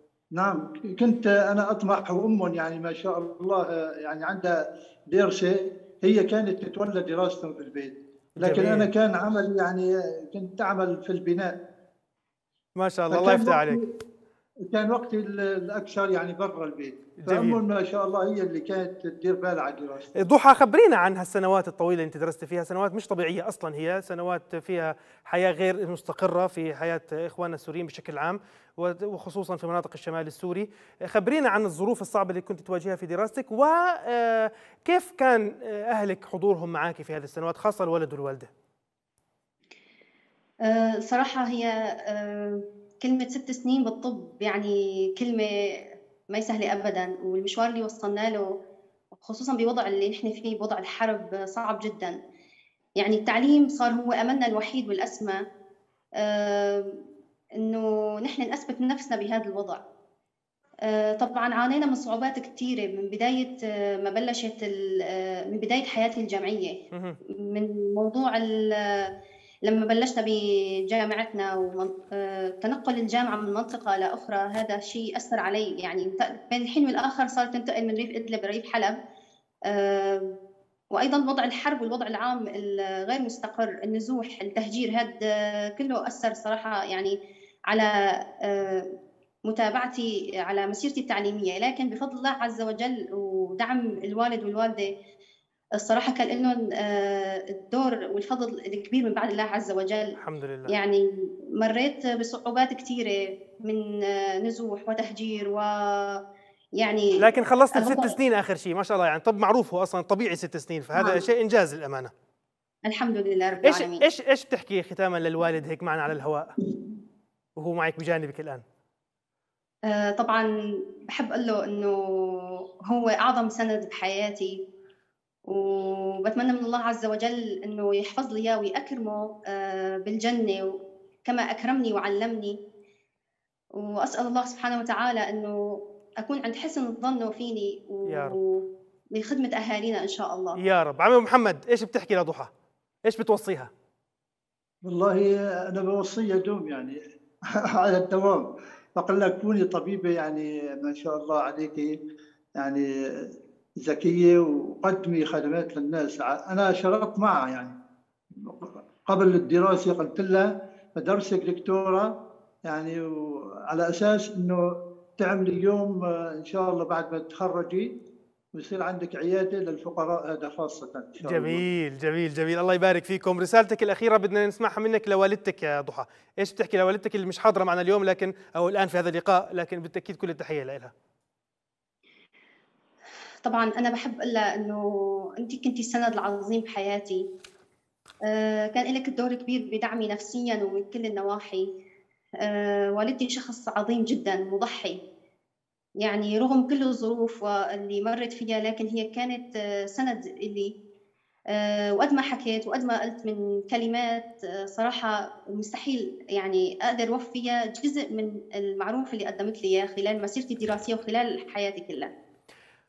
نعم, نعم. كنت أنا أطمح وأم يعني ما شاء الله يعني عندها درسة هي كانت تتولى دراستهم في البيت. لكن جميل. أنا كان عمل يعني كنت أعمل في البناء ما شاء الله الله يفتح عليك كان وقتي ال- الاكثر يعني برا البيت. فأم ما شاء الله هي اللي كانت تدير بالها على دراستي ضحى خبرينا عن هالسنوات الطويلة اللي انت درست فيها. سنوات مش طبيعية أصلا هي سنوات فيها حياة غير مستقرة في حياة إخواننا السوريين بشكل عام وخصوصا في مناطق الشمال السوري. خبرينا عن الظروف الصعبة اللي كنت تواجهها في دراستك وكيف كان أهلك حضورهم معك في هذه السنوات خاصة الولد والوالدة؟ آه، صراحة هي آه، كلمة ست سنين بالطب يعني كلمة ما سهلة أبدا والمشوار اللي وصلنا له خصوصا بوضع اللي نحن فيه بوضع الحرب صعب جدا. يعني التعليم صار هو أملنا الوحيد والأسمى إنه نحن نثبت نفسنا بهذا الوضع. آه، طبعا عانينا من صعوبات كثيرة من بداية آه، ما بلشت آه، من بداية حياتي الجامعية. من موضوع ال- لما بلشنا بجامعتنا وتنقل الجامعة من منطقة لأخرى هذا شيء أثر علي. يعني بين الحين والآخر صارت تنتقل من ريف إدلب لريف حلب آه، وأيضا وضع الحرب والوضع العام الغير مستقر النزوح التهجير هذا كله أثر صراحة يعني على آه، متابعتي على مسيرتي التعليمية. لكن بفضل الله عز وجل ودعم الوالد والوالدة الصراحة كان لهم آه، الدور والفضل الكبير من بعد الله عز وجل. الحمد لله. يعني مريت بصعوبات كثيرة من آه، نزوح وتهجير و يعني لكن خلصت بست سنين آخر شيء ما شاء الله يعني. طب معروف هو أصلا طبيعي ست سنين فهذا نعم. شيء إنجاز للأمانة. الحمد لله رب إيش العالمين. إيش إيش بتحكي ختاما للوالد هيك معنا على الهواء؟ وهو معك بجانبك الآن. آه، طبعا بحب أقول له إنه هو أعظم سند بحياتي. وبتمنى من الله عز وجل إنه يحفظ لي إياه ويكرمه آه، بالجنة كما أكرمني وعلمني. وأسأل الله سبحانه وتعالى إنه أكون عند حسن ظنه فيني يا رب. وبخدمه أهالينا إن شاء الله. يا رب. عمي محمد إيش بتحكي لضحى؟ إيش بتوصيها؟ والله أنا بوصيه دوم يعني على الدوام. بقول لك كوني طبيبة يعني ما شاء الله عليك يعني ذكية وقدمي خدمات للناس. أنا شرطت معها يعني. قبل الدراسة قلت لها بدرسك دكتورة يعني على أساس إنه تعملي يوم إن شاء الله بعد ما تتخرجي ويصير عندك عيادة للفقراء هذا خاصة إن شاء الله. جميل جميل جميل. الله يبارك فيكم. رسالتك الأخيرة بدنا نسمعها منك لوالدتك يا ضحى. إيش بتحكي لوالدتك اللي مش حاضرة معنا اليوم لكن أو الآن في هذا اللقاء لكن بالتأكيد كل التحية لها. طبعا أنا بحب أقول لها إنه انت كنتي السند العظيم بحياتي آه، كان لك دور كبير بدعمي نفسيا ومن كل النواحي. آه، والدتي شخص عظيم جدا مضحي. يعني رغم كل الظروف اللي مرت فيها لكن هي كانت آه، سند لي وقد ما حكيت وقد ما قلت من كلمات صراحة مستحيل يعني أقدر أوفيها جزء من المعروف اللي قدمت لي إياه خلال مسيرتي الدراسية وخلال حياتي كلها.